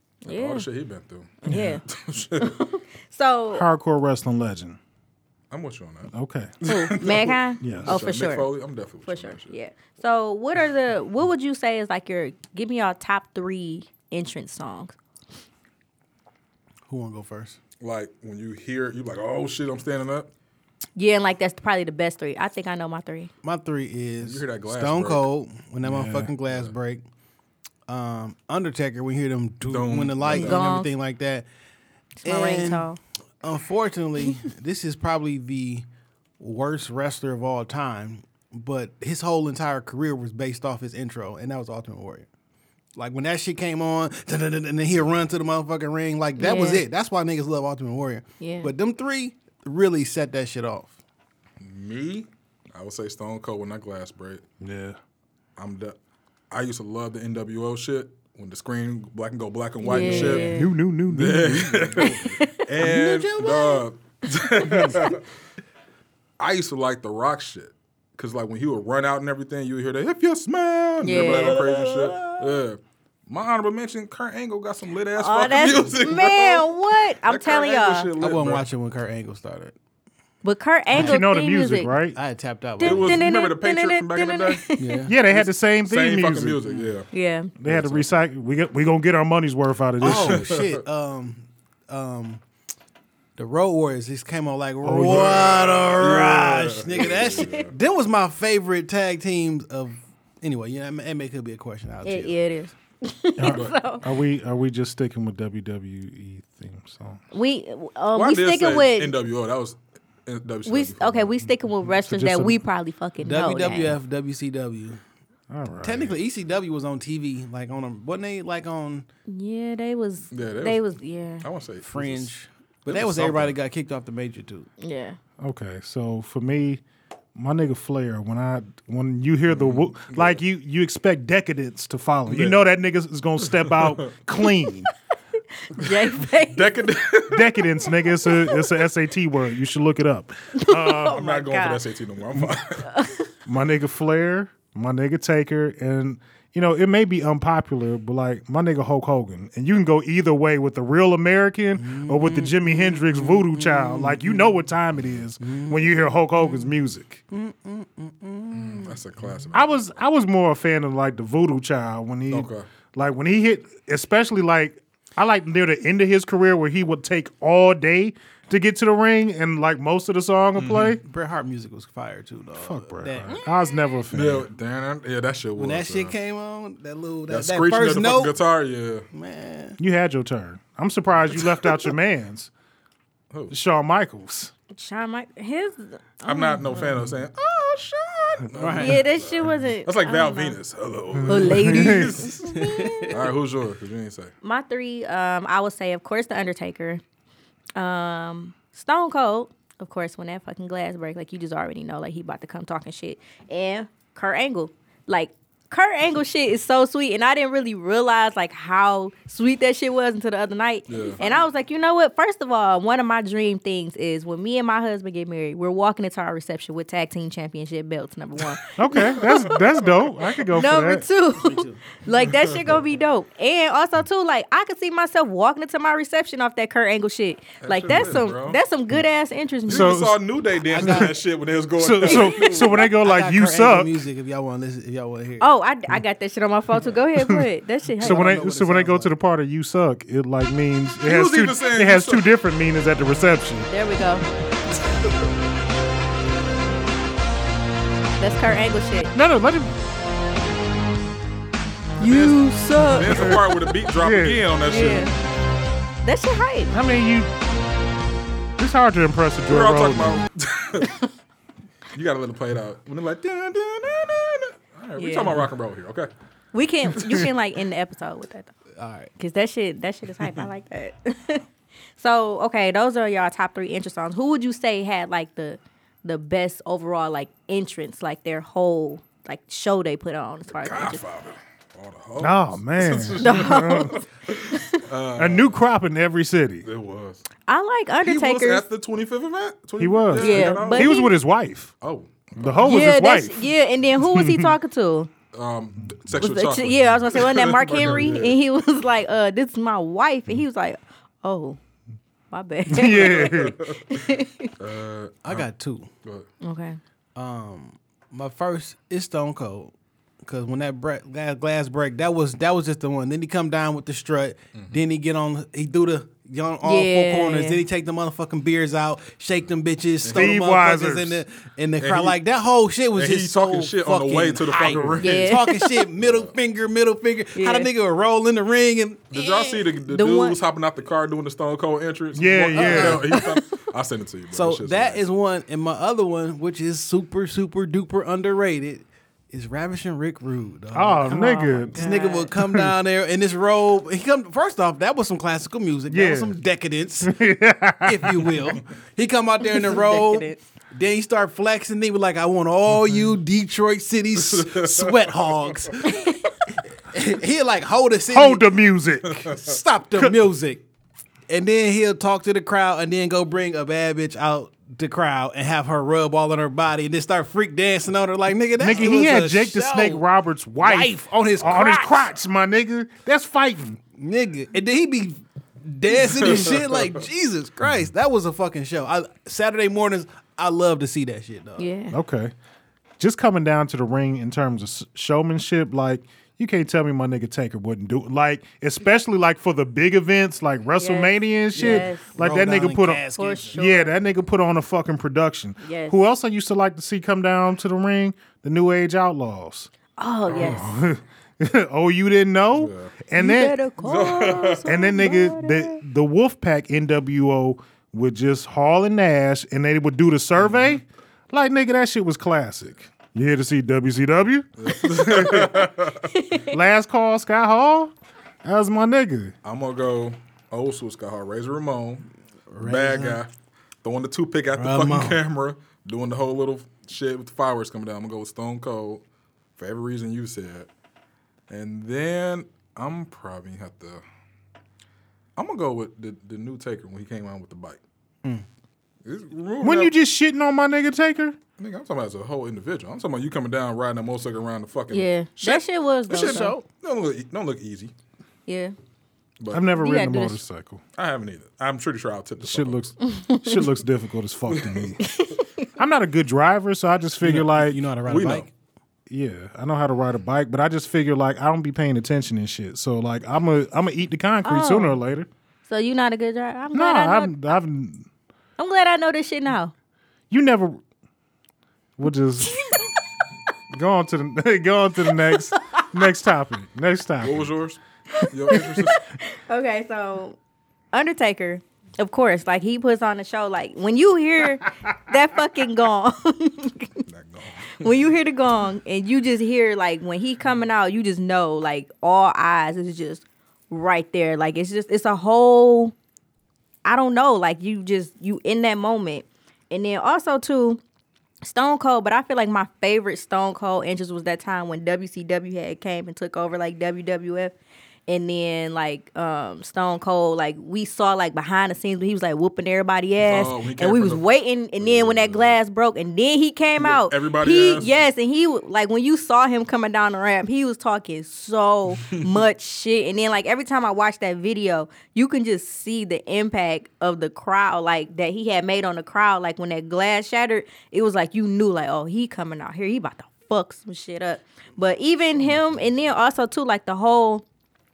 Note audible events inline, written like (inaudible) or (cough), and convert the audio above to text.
All Yeah, the shit he been through. yeah. (laughs) Shit. So Hardcore wrestling legend. I'm with you on that. Okay. (laughs) who? Mankind. Yes. Oh, for Nick sure. Foley, I'm definitely with For you sure. On that shit. Yeah. So what are the what would you say is like your give me your top three entrance songs? Who want to go first? Like when you hear, you like, oh shit, I'm standing up. Yeah, and like that's probably the best three. I think I know my three. My three is You hear that glass Stone break. Cold when that motherfucking glass break. Um, Undertaker when you hear them do, Dum, when the light and dum. everything like that. It's my And- ringtone. (laughs) Unfortunately, this is probably the worst wrestler of all time. But his whole entire career was based off his intro, and that was Ultimate Warrior. Like when that shit came on, and then he'd run to the motherfucking ring. Like that was Yeah. it. That's why niggas love Ultimate Warrior. Yeah. But them three really set that shit off. Me, I would say Stone Cold when that glass break. Yeah. I'm de- I used to love the NWO shit when the screen black and go black and white and shit. New, new, new, new. And dog, (laughs) I used to like the rock shit. Cause like when he would run out and everything, you would hear that if you smile, and remember that old crazy shit. Yeah. My honorable mention, Kurt Angle got some lit ass Oh, fucking that's (laughs) music. bro. man, what? I'm That Kurt telling Angle y'all. shit I lit, wasn't bro. watching when Kurt Angle started. But Kurt Angle You know the theme music, right? I had tapped out. It with was remember the Patriots from back in the (laughs) day. Yeah, they had the same theme Same music. fucking music, yeah. Yeah. They had to recycle. We get, we gonna get our money's worth out of this. Oh shit. shit. Um, um, the Road Warriors just came on like what a rush, nigga. That shit. Them was my favorite tag teams of. Anyway, yeah, it may could be a question out It, there. yeah, it is. Are we are we just sticking with WWE theme song? We um, Well, I we did say sticking with NWO. That was WCW. we okay. We sticking with wrestlers just that a- we probably fucking know. now. WWF, WCW. All right. Technically, ECW was on TV, like on a wasn't they like on Yeah, they was. Yeah, they they was- Oh. was. Yeah. I want to say Fringe, but that was was everybody something. got kicked off the major too. (laughs) Yeah. Okay, so for me, my nigga Flair, when I when you hear the woo, like you you expect decadence to follow. You Yeah. know that nigga is gonna step out clean. Jay Faye. (laughs) Decadent. Decadence, nigga, it's a it's a SAT word. You should look it up. I'm not going Oh God. for that SAT no (laughs) more. I'm fine. (laughs) My nigga Flair, my nigga Taker, and you know it may be unpopular, but like my nigga Hulk Hogan, and you can go either way with the real American or with the Jimi Hendrix Voodoo Child. Like you know what time it is when you hear Hulk Hogan's music. That's a classic. I was I was more a fan of like the Voodoo Child when he Okay. like when he hit, especially like I like near the end of his career where he would take all day to get to the ring and like most of the song would play. Mm-hmm. Bret Hart music was fire too, though. Fuck Bret I was never a fan. Yeah, damn, yeah, that shit was. When that shit uh, came on, that little that, that, that, screeching of first the note, fucking guitar, yeah. man. You had your turn. I'm surprised you left out your man's (laughs) Who? Shawn Michaels. (laughs) Shawn Mike. His. I'm not no fan of saying, oh, Sean. Right. Yeah, that shit wasn't. uh, That's like Val Venus. Hello. But (laughs) ladies. All right, who's yours? Because you ain't say. My three, um, I would say, of course, The Undertaker, um, Stone Cold, of course, when that fucking glass break, like you just already know, like he about to come talking shit, and Kurt Angle, like. Kurt Angle shit is so sweet, and I didn't really realize like how sweet that shit was until the other night. Yeah. And I was like, you know what? First of all, one of my dream things is when me and my husband get married, we're walking into our reception with tag team championship belts. Number one, Okay, that's that's dope. I (laughs) could go for Number that. two, (laughs) like that shit gonna be dope. And also too, like I could see myself walking into my reception off that Kurt Angle shit. like that's shit lit, some bro. that's some good ass interest music. So, So- you saw New Day dancing to that shit when they was going. (laughs) So so so when they go I like got you Kurt Angle suck. music if y'all want to listen if y'all want to hear. it. oh, I, I got that shit on my phone too. Go ahead, put it. That shit. (laughs) So when I don't know I what so it when I sounds go to like. the part of you suck, it like means it was has two even saying it has you two suck. different meanings at the reception. there we go. That's Kurt Angle shit. No, no, let him. You suck. There's a part where the beat drop Yeah. again on that Yeah. shit. That shit hype. I mean, you. It's hard to impress a Joe We're all Rogan. talking (laughs) about. You gotta let it play it out. When they're like, dun, dun, dun, dun, dun. All right, we Yeah. talking about rock and roll here, okay? We can you can like end the episode with that though. All right. Cause that shit, that shit is hype. I like that. so okay, those are y'all top three entrance songs. Who would you say had like the the best overall like entrance, like their whole like show they put on as far as entrance? Godfather. All the hoes. Oh (laughs) man, Uh, a new crop in every city. It was. I like Undertaker. He was at the 25th event. 20, He was. Yeah, got but out. he was he- with his wife. oh, The hoe was yeah, his that's- wife. yeah, and then who was he talking to? um, d- Was sexual the- chocolate. yeah, I was gonna say, wasn't that Mark Mark Henry, Henry? yeah. And he was like, uh, this is my wife. And he was like, Oh, my bad. Yeah. Oh. I got two. But Okay. My first is Stone Cold. Cause when that bre- glass, glass break, that was that was just the one. Then he come down with the strut. Mm-hmm. Then he get on. He do the he on all Yeah. four corners. Then he take the motherfucking beers out, shake them bitches, stole Steve the motherfuckers Weisers. in the in the he- crowd. Like that whole shit was and he just talking so shit on the way to the fucking hype. ring. Yeah. talking shit, (laughs) middle finger, middle finger. How the Yeah. nigga would roll in the ring and Did y'all see the, the, The dude one- was hopping out the car doing the Stone Cold entrance? Yeah, One- yeah. he stopped- (laughs) I sent it to you. Bro. So shit's that hilarious. is one, and my other one, which is super, super duper underrated, is Ravishing Rick Rude. dog. (laughs) Oh nigga. This nigga would (laughs) come down there in this robe. He come first off, that was some classical music. That Yeah. was some decadence, (laughs) if you will. He come out there in the robe. Decadence. Then he start flexing. He was like, "I want all you Mm-hmm. Detroit City s- sweat hogs." (laughs) he like hold the city, Hold (laughs) the music. stop the music. And then he'll talk to the crowd and then go bring a bad bitch out the crowd and have her rub all on her body and then start freak dancing on her like nigga that Nigga, was he a had Jake the show, Snake Roberts' wife, Wife on his on his crotch. crotch, my nigga. That's fighting. nigga. And then he be dancing and shit (laughs) like Jesus Christ. That was a fucking show. I Saturday mornings I love to see that shit though. Yeah. Okay. Just coming down to the ring in terms of s- showmanship, like you can't tell me my nigga Taker wouldn't do it. Like, especially like for the big events like WrestleMania and shit. Yes. Like Roll that down nigga in put on. caskets. For sure. Yeah, that nigga put on a fucking production. Yes. Who else I used to like to see come down to the ring? The New Age Outlaws. (laughs) Oh yes. oh, you didn't know? And then (laughs) Better call. and then nigga, eh. the the Wolfpack NWO would just haul and Nash, and they would do the survey. Mm-hmm. Like nigga, that shit was classic. You here to see (laughs) WCW? Last call, Sky Hall. That was my nigga. I'm gonna go old school Scott Hall, Razor Ramon, bad guy, throwing the toothpick at the Ramon. fucking camera, doing the whole little shit with the fireworks coming down. I'm gonna go with Stone Cold for every reason you said, and then I'm probably gonna have to. I'm gonna go with the, the new Taker when he came on with the bike. Mm. When you just shitting on my nigga Taker? nigga, I'm talking about as a whole individual. I'm talking about you coming down riding a motorcycle around the fucking yeah. That shit was That dope. shit though. don't look, e- don't look easy. Yeah. I've never You ridden a gotta do this. motorcycle. I haven't either. I'm pretty sure I'll tip the fuck Shit over. (laughs) looks shit looks difficult as fuck to me. I'm not a good driver, so I just figure like You know how to ride We a know. bike? Yeah, I know how to ride a bike, but I just figure like I don't be paying attention and shit. So like I'm a I'm gonna eat the concrete Oh. sooner or later. So you not a good driver? I'm No, glad I know. I'm I've I'm glad I know this shit now. you never. (laughs) We'll just go on to the (laughs) go on to the next next topic. Next topic. What was yours? (laughs) Your interests? Okay, so Undertaker, of course, like he puts on the show. Like when you hear that fucking gong, when you hear the gong, and you just hear like when he coming out, you just know like all eyes is just right there. Like it's just it's a whole. I don't know. Like you just you in that moment, and then also too. Stone Cold, but I feel like my favorite Stone Cold entrance was that time when WCW had came and took over like WWF. And then like um Stone Cold, like we saw like behind the scenes when he was like whooping everybody ass, Oh, when he came and we from was the- waiting. And then when that glass broke, and then he came whooped out, everybody he, ass? yes, and he w- like when you saw him coming down the ramp, he was talking so much shit. And then like every time I watch that video, you can just see the impact of the crowd, like that he had made on the crowd. Like when that glass shattered, it was like you knew, like oh he coming out here, he about to fuck some shit up. But even him, and then also too like the whole